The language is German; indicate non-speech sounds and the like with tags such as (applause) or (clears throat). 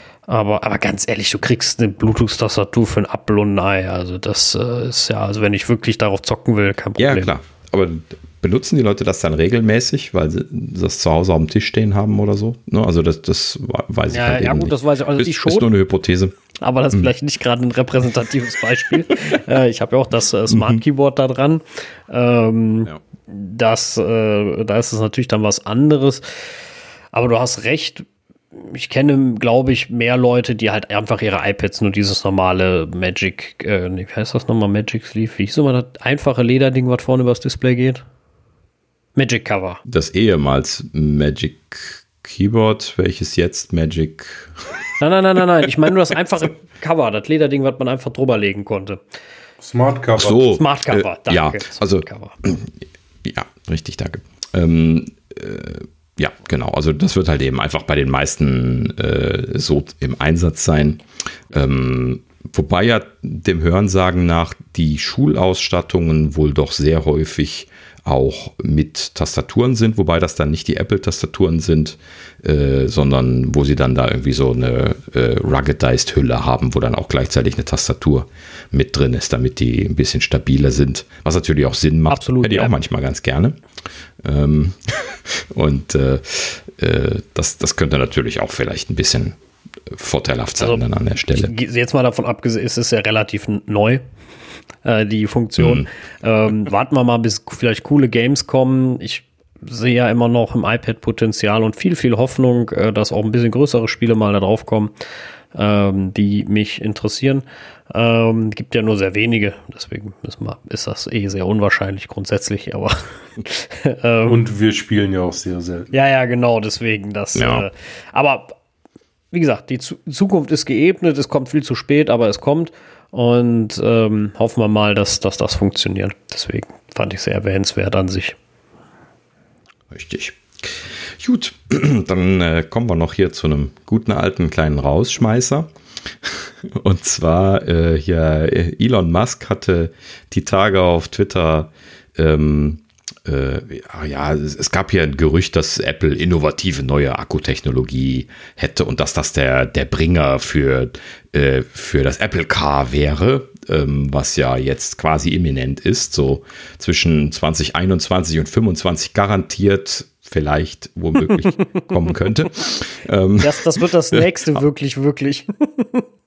Aber, aber ganz ehrlich, du kriegst eine Bluetooth-Tastatur für ein Apfel und ein Ei. Also das äh, ist ja, also wenn ich wirklich darauf zocken will, kein Problem. Ja, klar. Aber benutzen die Leute das dann regelmäßig, weil sie das zu Hause auf dem Tisch stehen haben oder so? Ne? Also das, das weiß ich Ja, halt ja eben gut, nicht. das weiß ich. Also ist, ich schon. ist nur eine Hypothese. Aber das ist Mhm. vielleicht nicht gerade ein repräsentatives Beispiel. (laughs) äh, ich habe ja auch das äh, Smart Keyboard da dran. Ähm, Mhm. Ja. Das, äh, da ist es natürlich dann was anderes. Aber du hast recht. Ich kenne, glaube ich, mehr Leute, die halt einfach ihre iPads nur dieses normale Magic, äh, wie heißt das nochmal? Magic Sleeve? Wie hieß immer das einfache Lederding, was vorne übers Display geht? Magic Cover. Das ehemals Magic Keyboard, welches jetzt Magic. Nein, nein, nein, nein, nein. Ich meine nur das einfache Cover, das Lederding, was man einfach drüber legen konnte. Smart Cover. So. Smart Cover, äh, Ja, Smart also Cover. (clears throat) Ja, richtig, danke. Ähm, äh, ja, genau. Also das wird halt eben einfach bei den meisten äh, so im Einsatz sein. Ähm, wobei ja dem Hörensagen nach die Schulausstattungen wohl doch sehr häufig auch mit Tastaturen sind, wobei das dann nicht die Apple-Tastaturen sind, äh, sondern wo sie dann da irgendwie so eine äh, ruggedized Hülle haben, wo dann auch gleichzeitig eine Tastatur mit drin ist, damit die ein bisschen stabiler sind, was natürlich auch Sinn macht. Absolut, Hätte ich ja. auch manchmal ganz gerne. Ähm, (laughs) und äh, äh, das, das könnte natürlich auch vielleicht ein bisschen vorteilhaft sein Also, dann an der Stelle. Jetzt mal davon abgesehen, es ist ja relativ neu, äh, die Funktion. Ähm, warten wir mal, bis vielleicht coole Games kommen. Ich sehe ja immer noch im iPad Potenzial und viel, viel Hoffnung, äh, dass auch ein bisschen größere Spiele mal da drauf kommen, ähm, die mich interessieren. Ähm, gibt ja nur sehr wenige, deswegen müssen wir, ist das eh sehr unwahrscheinlich grundsätzlich, aber (laughs) ähm, Und wir spielen ja auch sehr selten. ja, ja, genau, deswegen das. Ja. Äh, aber wie gesagt, die Zu Zukunft ist geebnet, es kommt viel zu spät, aber es kommt. Und ähm, hoffen wir mal, dass, dass das funktioniert. Deswegen fand ich sehr erwähnenswert an sich. Richtig. Gut, (clears throat) dann äh, kommen wir noch hier zu einem guten alten kleinen Rausschmeißer. (laughs) Und zwar äh, hier äh, Elon Musk hatte die Tage auf Twitter ähm, äh, ja, es, es gab hier ein Gerücht, dass Apple innovative neue Akkutechnologie hätte und dass das der, der Bringer für, äh, für das Apple Car wäre, ähm, was ja jetzt quasi imminent ist, so zwischen 2021 und 25 garantiert vielleicht womöglich (laughs) kommen könnte. Ähm, Das, das wird das (laughs) nächste wirklich, wirklich.